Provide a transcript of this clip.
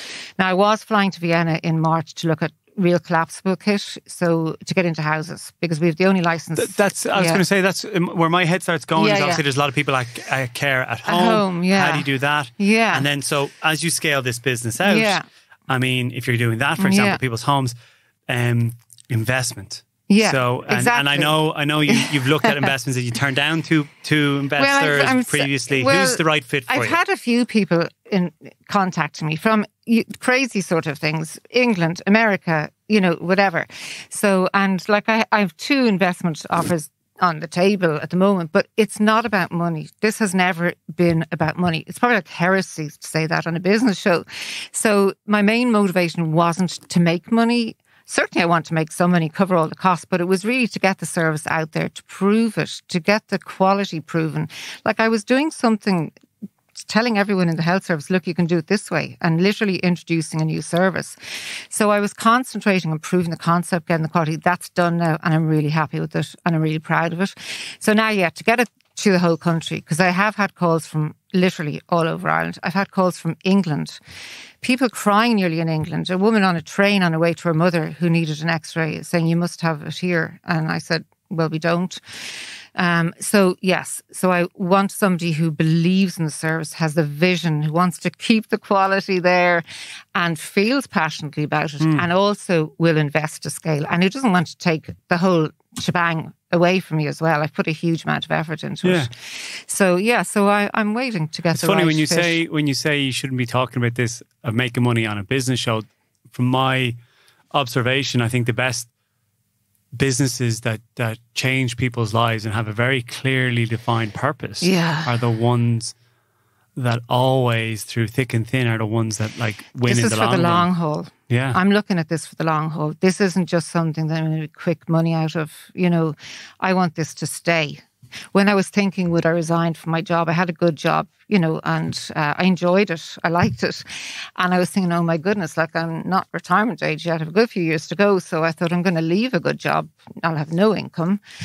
Now, I was flying to Vienna in March to look at real collapsible kit. So to get into houses because we have the only license. Th- That's I was Yeah. going to say that's um, where my head starts going. Yeah, is yeah. obviously there's a lot of people that uh, care at home. home, yeah. How do you do that? Yeah. And then so as you scale this business out, Yeah. I mean, if you're doing that, for example, Yeah. people's homes, um, investment. Yeah, So and, and I know I know you, you've looked at investments that you turned down to to investors I'm s- previously. well, Who's the right fit for I've you? had a few people in contacting me from crazy sort of things, England, America, you know, whatever. So, and like I, I have two investment offers on the table at the moment, but it's not about money. This has never been about money. It's probably like heresy to say that on a business show. So my main motivation wasn't to make money. Certainly, I want to make some money, cover all the costs, but it was really to get the service out there, to prove it, to get the quality proven. Like I was doing something telling everyone in the health service, look, you can do it this way, and literally introducing a new service. So I was concentrating on proving the concept, getting the quality. That's done now, and I'm really happy with it, and I'm really proud of it. So now, yeah, to get it to the whole country, because I have had calls from literally all over Ireland. I've had calls from England, people crying nearly in England. A woman on a train on her way to her mother who needed an X-ray, saying, "You must have it here," and I said, "Well, we don't." Um, so yes, so I want somebody who believes in the service, has the vision, who wants to keep the quality there, and feels passionately about it, and also will invest to scale, and who doesn't want to take the whole shebang away from me as well. I've put a huge amount of effort into Yeah. it. So yeah, so I, I'm waiting to get It's funny right when you fit. say when you say you shouldn't be talking about this of making money on a business show. From my observation, I think the best businesses that that change people's lives and have a very clearly defined purpose Yeah. are the ones that always through thick and thin are the ones that like win this in is the for long, the run. long haul. Yeah. I'm looking at this for the long haul. This isn't just something that I'm going to quick money out of. You know, I want this to stay. When I was thinking, would I resign from my job? I had a good job, you know, and uh, I enjoyed it. I liked it. And I was thinking, oh my goodness, like I'm not retirement age yet. I have a good few years to go. So I thought I'm going to leave a good job. I'll have no income.